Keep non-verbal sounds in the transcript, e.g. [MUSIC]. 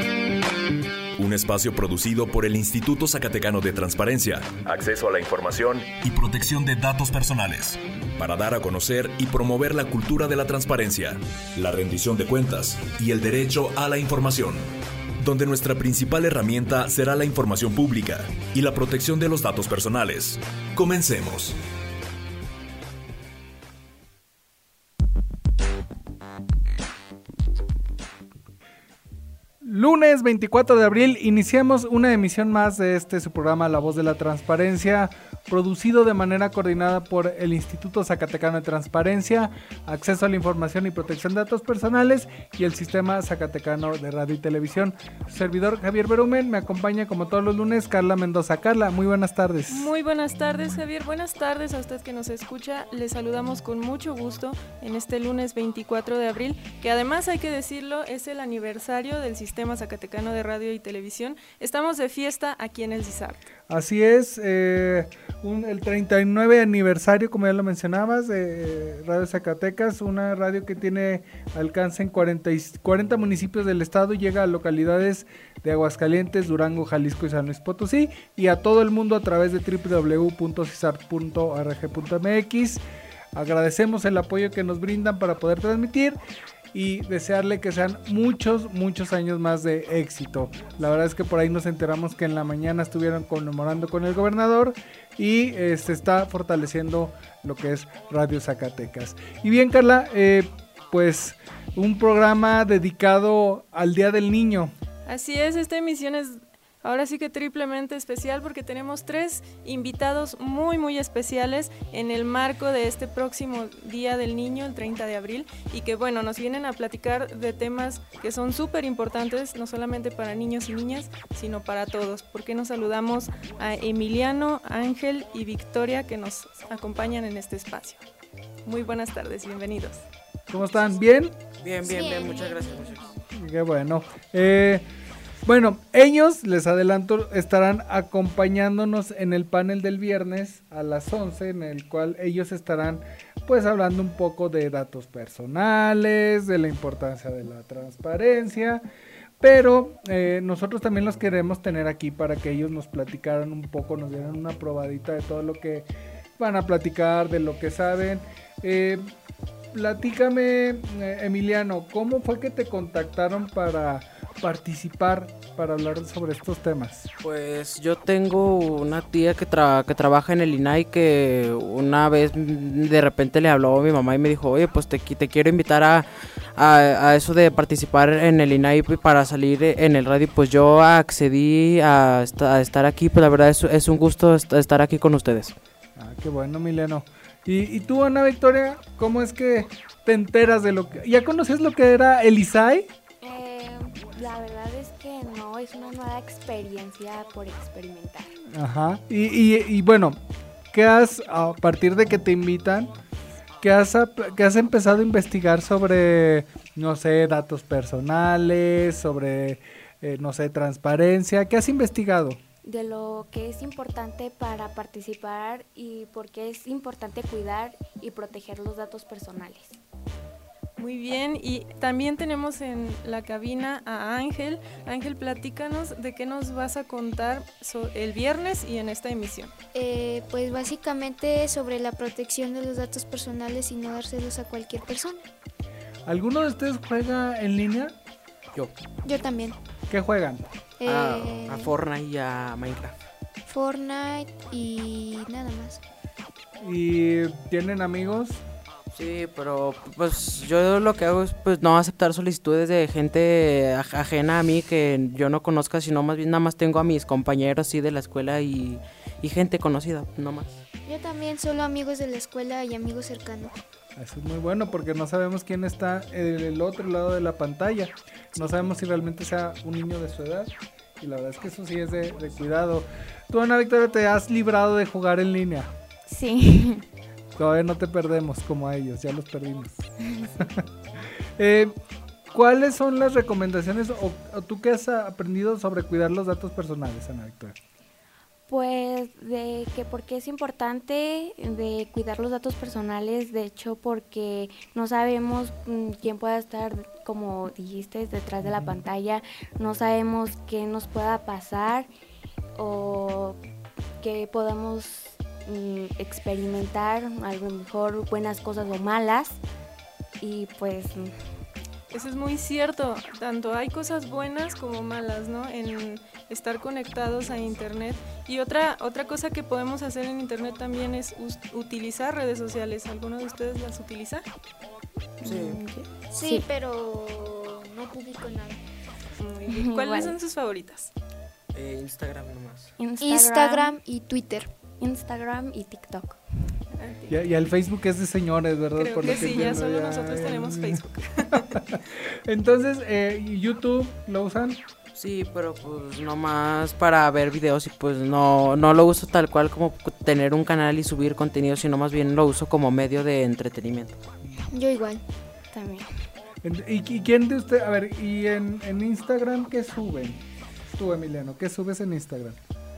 Un espacio producido por el Instituto Zacatecano de Transparencia, Acceso a la Información y Protección de Datos Personales, para dar a conocer y promover la cultura de la transparencia, la rendición de cuentas y el derecho a la información, donde nuestra principal herramienta será la información pública y la protección de los datos personales. Comencemos. Lunes 24 de abril iniciamos una emisión más de este su programa La Voz de la Transparencia, producido de manera coordinada por el Instituto Zacatecano de Transparencia, Acceso a la Información y Protección de Datos Personales y el Sistema Zacatecano de Radio y Televisión. Su servidor Javier Berumen me acompaña como todos los lunes Carla Mendoza. Carla, muy buenas tardes. Muy buenas tardes Javier, buenas tardes a usted que nos escucha. Le saludamos con mucho gusto en este lunes 24 de abril, que además hay que decirlo es el aniversario del Sistema Zacatecano de Radio y Televisión. Estamos de fiesta aquí en el CISAR. Así es, eh, el 39 aniversario, como ya lo mencionabas, de Radio Zacatecas, una radio que tiene alcance en 40, 40 municipios del estado llega a localidades de Aguascalientes, Durango, Jalisco y San Luis Potosí y a todo el mundo a través de www.cisart.org.mx. Agradecemos el apoyo que nos brindan para poder transmitir y desearle que sean muchos, muchos años más de éxito. La verdad es que por ahí nos enteramos que en la mañana estuvieron conmemorando con el gobernador y se este, está fortaleciendo lo que es Radio Zacatecas. Y bien, Carla, eh, pues un programa dedicado al Día del Niño. Así es, esta emisión es Ahora sí que triplemente especial porque tenemos tres invitados muy muy especiales en el marco de este próximo Día del Niño, el 30 de abril, y que bueno, nos vienen a platicar de temas que son súper importantes, no solamente para niños y niñas, sino para todos. porque nos saludamos a Emiliano, Ángel y Victoria que nos acompañan en este espacio? Muy buenas tardes, bienvenidos. ¿Cómo están? ¿Bien? Bien, bien, bien, muchas gracias. Qué bueno. Eh, bueno, ellos, les adelanto, estarán acompañándonos en el panel del viernes a las 11, en el cual ellos estarán pues hablando un poco de datos personales, de la importancia de la transparencia, pero eh, nosotros también los queremos tener aquí para que ellos nos platicaran un poco, nos dieran una probadita de todo lo que van a platicar, de lo que saben. Eh, platícame, eh, Emiliano, ¿cómo fue que te contactaron para participar para hablar sobre estos temas? Pues yo tengo una tía que, que trabaja en el INAI que una vez de repente le habló a mi mamá y me dijo, oye, pues te, te quiero invitar a, a, eso de participar en el INAI para salir en el radio. Pues yo accedí a, estar aquí, pues la verdad es, es un gusto estar aquí con ustedes. Ah, qué bueno, Mileno. ¿Y, ¿Y, tú, Ana Victoria, cómo es que te enteras de lo que... ¿Ya conoces lo que era el ISAI? La verdad es que no, es una nueva experiencia por experimentar. Ajá. Y, y, bueno, ¿qué has, a partir de que te invitan, ¿qué has, qué has empezado a investigar sobre, no sé, datos personales, sobre, eh, no sé, transparencia? ¿Qué has investigado? de lo que es importante para participar y por qué es importante cuidar y proteger los datos personales. Muy bien, y también tenemos en la cabina a Ángel. Ángel, platícanos de qué nos vas a contar el viernes y en esta emisión. Eh, pues básicamente sobre la protección de los datos personales y no dárselos a cualquier persona. ¿Alguno de ustedes juega en línea? Yo. Yo también. ¿Qué juegan? Eh, a Fortnite y a Minecraft. Fortnite y nada más. ¿Y tienen amigos? Sí, pero pues yo lo que hago es pues no aceptar solicitudes de gente ajena a mí que yo no conozca, sino más bien nada más tengo a mis compañeros sí de la escuela y, gente conocida, no más. Yo también solo amigos de la escuela y amigos cercanos. Eso es muy bueno porque no sabemos quién está en el otro lado de la pantalla. No sabemos si realmente sea un niño de su edad. Y la verdad es que eso sí es de, de cuidado. Tú, Ana Victoria, te has librado de jugar en línea. Sí. [LAUGHS] Todavía no te perdemos como a ellos, ya los perdimos. [LAUGHS] Eh, ¿Cuáles son las recomendaciones o, tú qué has aprendido sobre cuidar los datos personales, Ana Victoria? Pues de que porque es importante de cuidar los datos personales, de hecho porque no sabemos mm, quién pueda estar, como dijiste, detrás de la pantalla, no sabemos qué nos pueda pasar o que podamos experimentar, a lo mejor buenas cosas o malas y pues Eso es muy cierto, tanto hay cosas buenas como malas, ¿no? En estar conectados a internet. Y otra otra cosa que podemos hacer en internet también es utilizar redes sociales. ¿Alguno de ustedes las utiliza? Sí. Sí, Sí. pero no publico nada. Muy [LAUGHS] bien. ¿Cuáles son sus favoritas? Eh, Instagram nomás. Instagram, Instagram y Twitter. Instagram y TikTok. Y, y el Facebook es de señores, ¿verdad? Creo Por lo que sí, ya solo ya- nosotros ya- tenemos Facebook. [LAUGHS] Entonces, eh, ¿y YouTube lo usan? Sí, pero pues nomás para ver videos y pues no, no lo uso tal cual como tener un canal y subir contenido, sino más bien lo uso como medio de entretenimiento. Yo igual. También. ¿Y, y quién de usted? A ver, ¿y en, en Instagram qué suben? Tú, Emiliano, ¿qué subes en Instagram?